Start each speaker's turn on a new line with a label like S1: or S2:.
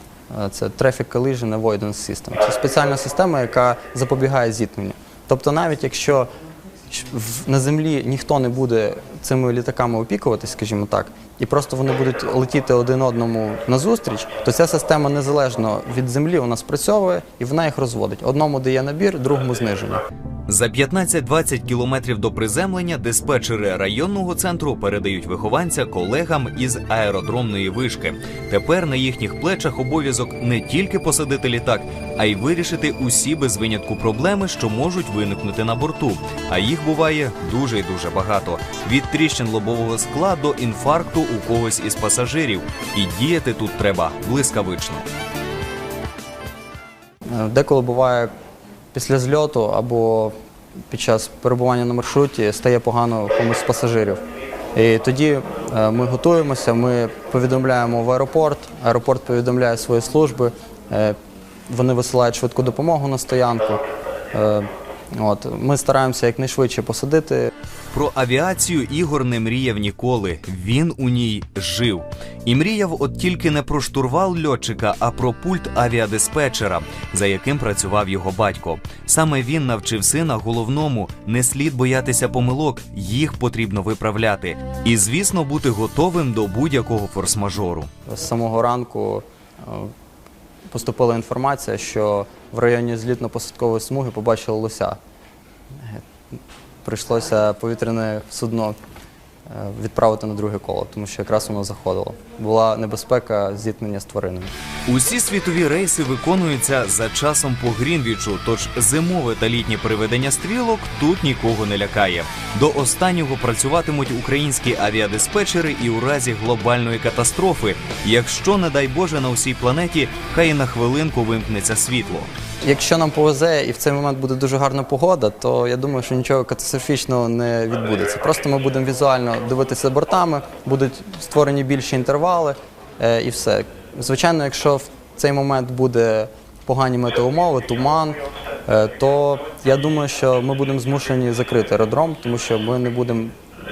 S1: Е, Це Traffic Collision Avoidance System. Це спеціальна система, яка запобігає зіткненню. Тобто, навіть якщо на землі ніхто не буде цими літаками опікуватись, скажімо так, і просто вони будуть летіти один одному назустріч, то ця система незалежно від землі вона спрацьовує і вона їх розводить. Одному дає набір, другому зниження.
S2: За 15-20 кілометрів до приземлення диспетчери районного центру передають вихованця колегам із аеродромної вишки. Тепер на їхніх плечах обов'язок не тільки посадити літак, а й вирішити усі без винятку проблеми, що можуть виникнути на борту. А їх буває дуже і дуже багато: від тріщин лобового скла до інфаркту у когось із пасажирів. І діяти тут треба блискавично.
S1: Е, Деколи буває після зльоту або під час перебування на маршруті стає погано комусь з пасажирів. І тоді е, ми готуємося, ми повідомляємо в аеропорт, аеропорт повідомляє свої служби, е, вони висилають швидку допомогу на стоянку. От, ми стараємося якнайшвидше посадити
S2: Про авіацію Ігор не мріяв ніколи. Він у ній жив. І мріяв от тільки не про штурвал льотчика, а про пульт авіадиспетчера, за яким працював його батько. Саме він навчив сина головному не слід боятися помилок, їх потрібно виправляти. І, звісно, бути готовим до будь-якого форс-мажору.
S1: З самого ранку е, поступила інформація, що в районі злітно-посадкової смуги побачили лося. Прийшлося повітряне судно е, відправити на друге коло, тому що якраз воно заходило. Була небезпека зіткнення з тваринами.
S2: Усі світові рейси виконуються за часом по Грінвічу, тож зимове та літнє переведення стрілок тут нікого не лякає. До останнього працюватимуть українські авіадиспетчери і у разі глобальної катастрофи, якщо, не дай Боже, на усій планеті хай на хвилинку вимкнеться світло.
S1: Якщо нам повезе і в цей момент буде дуже гарна погода, то я думаю, що нічого катастрофічного не відбудеться. Просто ми будемо візуально дивитися бортами, будуть створені більші інтервали е, і все. Звичайно, якщо в цей момент буде погані метеоумови, туман, е, то я думаю, що ми будемо змушені закрити аеродром, тому що ми не будемо